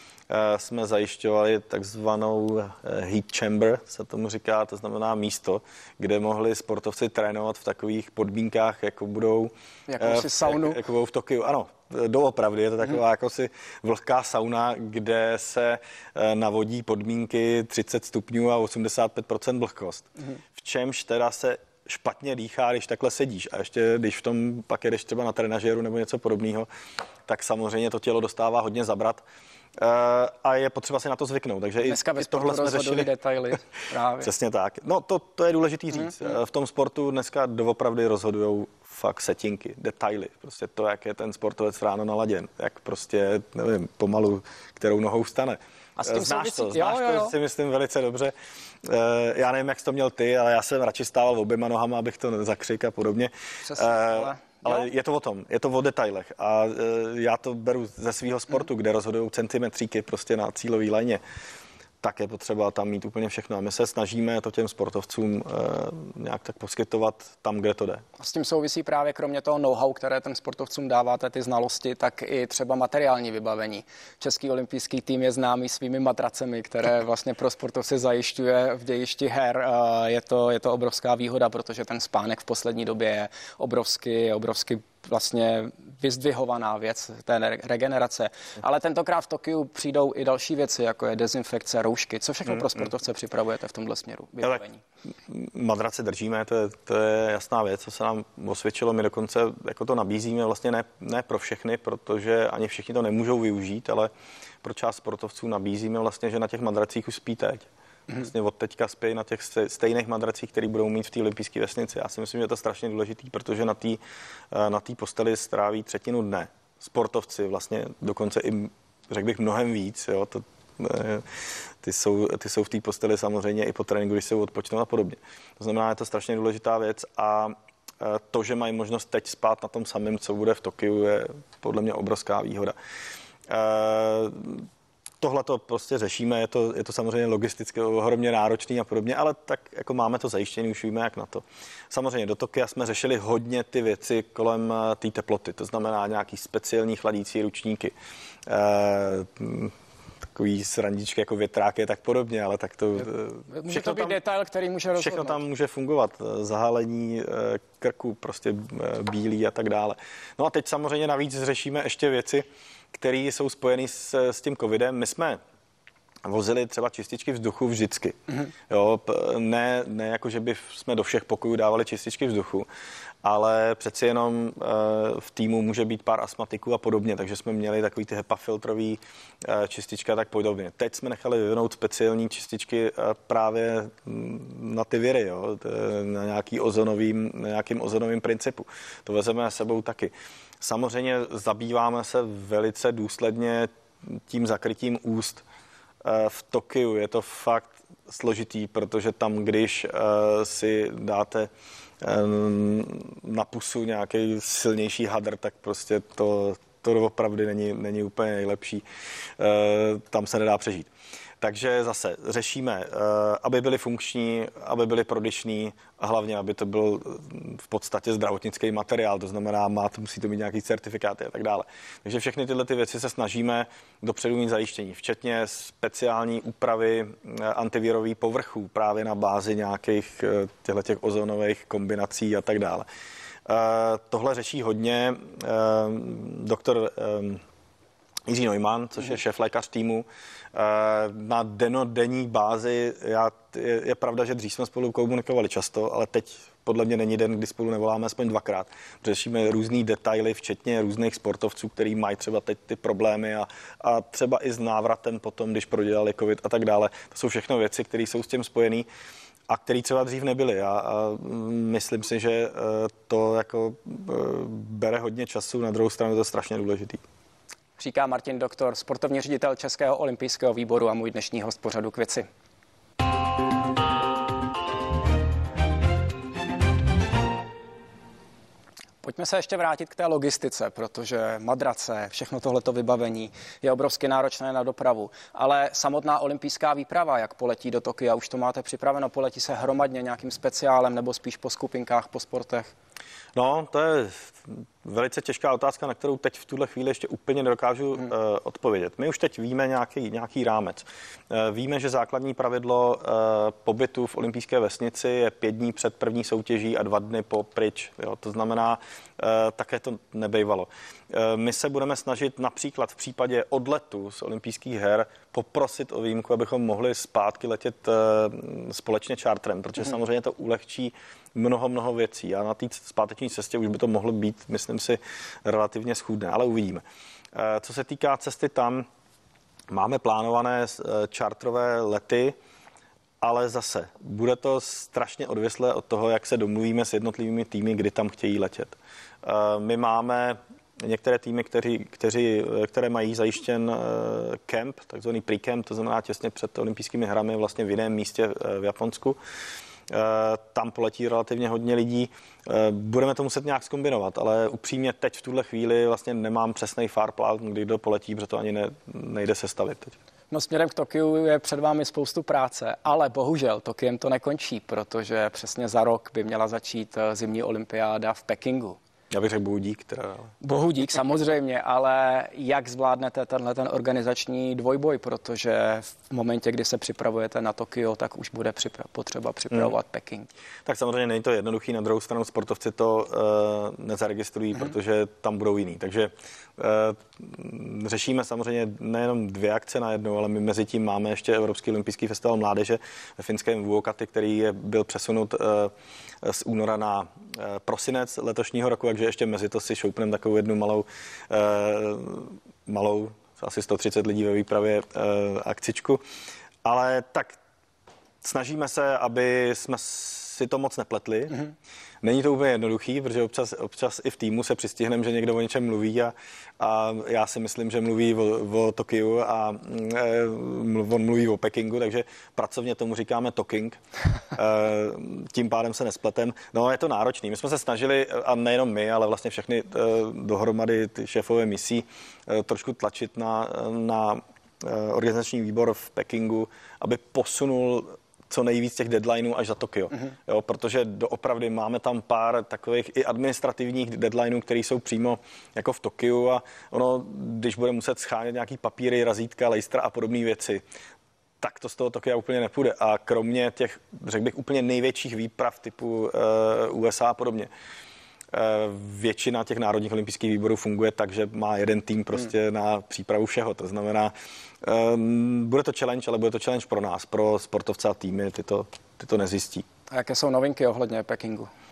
eh, jsme zajišťovali takzvanou eh, heat chamber, se tomu říká, to znamená místo, kde mohli sportovci trénovat v takových podmínkách, jako budou, jako, uh, saunu. jako budou v Tokiu. Ano, doopravdy. Je to taková hmm. jako si vlhká sauna, kde se eh, navodí podmínky 30 stupňů a 85% vlhkost. Hmm. V čemž teda se špatně dýchá, když takhle sedíš. A ještě když v tom pak jedeš třeba na trenažéru nebo něco podobného, tak samozřejmě to tělo dostává hodně zabrat. Uh, a je potřeba si na to zvyknout. Takže Dneska i, tohle jsme řešili. detaily. Právě. Přesně tak. No to, to je důležitý říct. Mm, mm. V tom sportu dneska doopravdy rozhodují fakt setinky, detaily. Prostě to, jak je ten sportovec ráno naladěn, jak prostě, nevím, pomalu, kterou nohou stane. A s tím znáš to, znáš jo, jo, jo. to si myslím velice dobře. Eh, já nevím, jak jsi to měl ty, ale já jsem radši stával oběma nohama, abych to zakřik a podobně. Přesně, uh, ale... Ale je to o tom, je to o detailech. A uh, já to beru ze svého sportu, kde rozhodují centimetříky prostě na cílové léně tak je potřeba tam mít úplně všechno. A my se snažíme to těm sportovcům e, nějak tak poskytovat tam, kde to jde. A s tím souvisí právě kromě toho know-how, které ten sportovcům dáváte, ty znalosti, tak i třeba materiální vybavení. Český olympijský tým je známý svými matracemi, které vlastně pro sportovce zajišťuje v dějišti her. Je to, je to obrovská výhoda, protože ten spánek v poslední době je obrovský, obrovský vlastně vyzdvihovaná věc té regenerace. Ale tentokrát v Tokiu přijdou i další věci, jako je dezinfekce, roušky. Co všechno mm, pro mm. sportovce mm. připravujete v tomhle směru? Vybavení? Madrace držíme, to je, to je jasná věc, co se nám osvědčilo. My dokonce jako to nabízíme vlastně ne, ne pro všechny, protože ani všichni to nemůžou využít, ale pro část sportovců nabízíme vlastně, že na těch madracích už spí teď vlastně od teďka spějí na těch stejných madracích, které budou mít v té olympijské vesnici. Já si myslím, že je to strašně důležitý, protože na té eh, na posteli stráví třetinu dne. Sportovci vlastně dokonce i, řekl bych, mnohem víc. Jo? To, eh, ty jsou, ty jsou v té posteli samozřejmě i po tréninku, když se odpočnou a podobně. To znamená, je to strašně důležitá věc a eh, to, že mají možnost teď spát na tom samém, co bude v Tokiu, je podle mě obrovská výhoda tohle to prostě řešíme, je to, je to samozřejmě logisticky ohromně náročný a podobně, ale tak jako máme to zajištěné, už víme jak na to. Samozřejmě do Tokia jsme řešili hodně ty věci kolem eh, té teploty, to znamená nějaký speciální chladící ručníky, e, takový srandičky jako větráky tak podobně, ale tak to... Eh, může to být tam, detail, který může rozhodnout. Všechno tam může fungovat, zahálení krku, prostě bílý a tak dále. No a teď samozřejmě navíc řešíme ještě věci, které jsou spojeny s, s tím covidem. My jsme vozili třeba čističky vzduchu vždycky. Mm-hmm. Jo, ne, ne jako, že by jsme do všech pokojů dávali čističky vzduchu, ale přeci jenom e, v týmu může být pár astmatiků a podobně, takže jsme měli takový ty HEPA filtrový e, čističky a tak podobně. Teď jsme nechali vyvinout speciální čističky e, právě na ty viry, jo, na, nějaký ozonovým, na nějakým ozonovým principu. To vezeme s sebou taky. Samozřejmě zabýváme se velice důsledně tím zakrytím úst. Eh, v Tokiu je to fakt složitý, protože tam, když eh, si dáte na pusu nějaký silnější hadr, tak prostě to, to opravdu není, není úplně nejlepší. Tam se nedá přežít. Takže zase řešíme, eh, aby byly funkční, aby byly prodyšný a hlavně, aby to byl eh, v podstatě zdravotnický materiál, to znamená, má, musí to mít nějaký certifikáty a tak dále. Takže všechny tyhle ty věci se snažíme dopředu mít zajištění, včetně speciální úpravy eh, antivirových povrchů právě na bázi nějakých těchto těch ozonových kombinací a tak dále. Tohle řeší hodně doktor Jiří Neumann, což je šéf lékař týmu, eh, na denodenní bázi. Já, je, je pravda, že dřív jsme spolu komunikovali často, ale teď podle mě není den, kdy spolu nevoláme aspoň dvakrát. Řešíme různé detaily, včetně různých sportovců, který mají třeba teď ty problémy a, a třeba i s návratem potom, když prodělali covid a tak dále. To jsou všechno věci, které jsou s tím spojené a který třeba dřív nebyly. A, a myslím si, že eh, to jako eh, bere hodně času, na druhou stranu je to strašně důležitý říká Martin Doktor, sportovní ředitel Českého olympijského výboru a můj dnešní host pořadu k věci. Pojďme se ještě vrátit k té logistice, protože madrace, všechno tohleto vybavení je obrovsky náročné na dopravu. Ale samotná olympijská výprava, jak poletí do Tokia, už to máte připraveno, poletí se hromadně nějakým speciálem nebo spíš po skupinkách, po sportech? No, to je velice těžká otázka, na kterou teď v tuhle chvíli ještě úplně nedokážu hmm. uh, odpovědět. My už teď víme nějaký, nějaký rámec. Uh, víme, že základní pravidlo uh, pobytu v olympijské vesnici je pět dní před první soutěží a dva dny po pryč. Jo? To znamená, uh, také to nebejvalo. Uh, my se budeme snažit například v případě odletu z olympijských her poprosit o výjimku, abychom mohli zpátky letět uh, společně čártrem, protože hmm. samozřejmě to ulehčí mnoho, mnoho věcí a na té zpáteční cestě už by to mohlo být, myslím si, relativně schůdné, ale uvidíme. Eh, co se týká cesty tam, máme plánované eh, čartrové lety, ale zase bude to strašně odvislé od toho, jak se domluvíme s jednotlivými týmy, kdy tam chtějí letět. Eh, my máme některé týmy, kteří, kteří, které mají zajištěn kemp, takzvaný pre-camp, to znamená těsně před olympijskými hrami vlastně v jiném místě v Japonsku. Eh, tam poletí relativně hodně lidí. Eh, budeme to muset nějak zkombinovat, ale upřímně teď v tuhle chvíli vlastně nemám přesný far plán, kdy kdo poletí, protože to ani ne, nejde sestavit teď. No směrem k Tokiu je před vámi spoustu práce, ale bohužel Tokiem to nekončí, protože přesně za rok by měla začít eh, zimní olympiáda v Pekingu. Já bych řekl bohu dík. Teda. Bohu dík samozřejmě, ale jak zvládnete tenhle ten organizační dvojboj, protože v momentě, kdy se připravujete na Tokio, tak už bude připra- potřeba připravovat hmm. Peking. Tak samozřejmě není to jednoduchý, na druhou stranu sportovci to uh, nezaregistrují, hmm. protože tam budou jiný. Takže uh, řešíme samozřejmě nejenom dvě akce na jednou, ale my mezi tím máme ještě Evropský olympijský festival mládeže ve finském Vuokaty, který je, byl přesunut uh, z února na prosinec letošního roku, takže ještě mezi to si šoupneme takovou jednu malou, malou asi 130 lidí ve výpravě akcičku. Ale tak snažíme se, aby jsme si to moc nepletli. Mm-hmm. Není to úplně jednoduchý, protože občas, občas i v týmu se přistihneme, že někdo o něčem mluví a, a já si myslím, že mluví o, o Tokiu a e, on mluví o Pekingu, takže pracovně tomu říkáme talking. E, tím pádem se nespletem. No, je to náročný. My jsme se snažili, a nejenom my, ale vlastně všechny e, dohromady ty šéfové misí, e, trošku tlačit na, na organizační výbor v Pekingu, aby posunul co nejvíc těch deadlineů až za Tokio. Mm-hmm. Jo, protože doopravdy máme tam pár takových i administrativních deadlineů, které jsou přímo jako v Tokiu a ono, když bude muset schánět nějaký papíry, razítka, lejstra a podobné věci, tak to z toho Tokia úplně nepůjde. A kromě těch, řekl bych, úplně největších výprav typu eh, USA a podobně, většina těch národních olympijských výborů funguje tak, že má jeden tým prostě hmm. na přípravu všeho. To znamená, Um, bude to challenge, ale bude to challenge pro nás, pro sportovce a týmy, ty to, ty to nezjistí. A jaké jsou novinky ohledně Pekingu?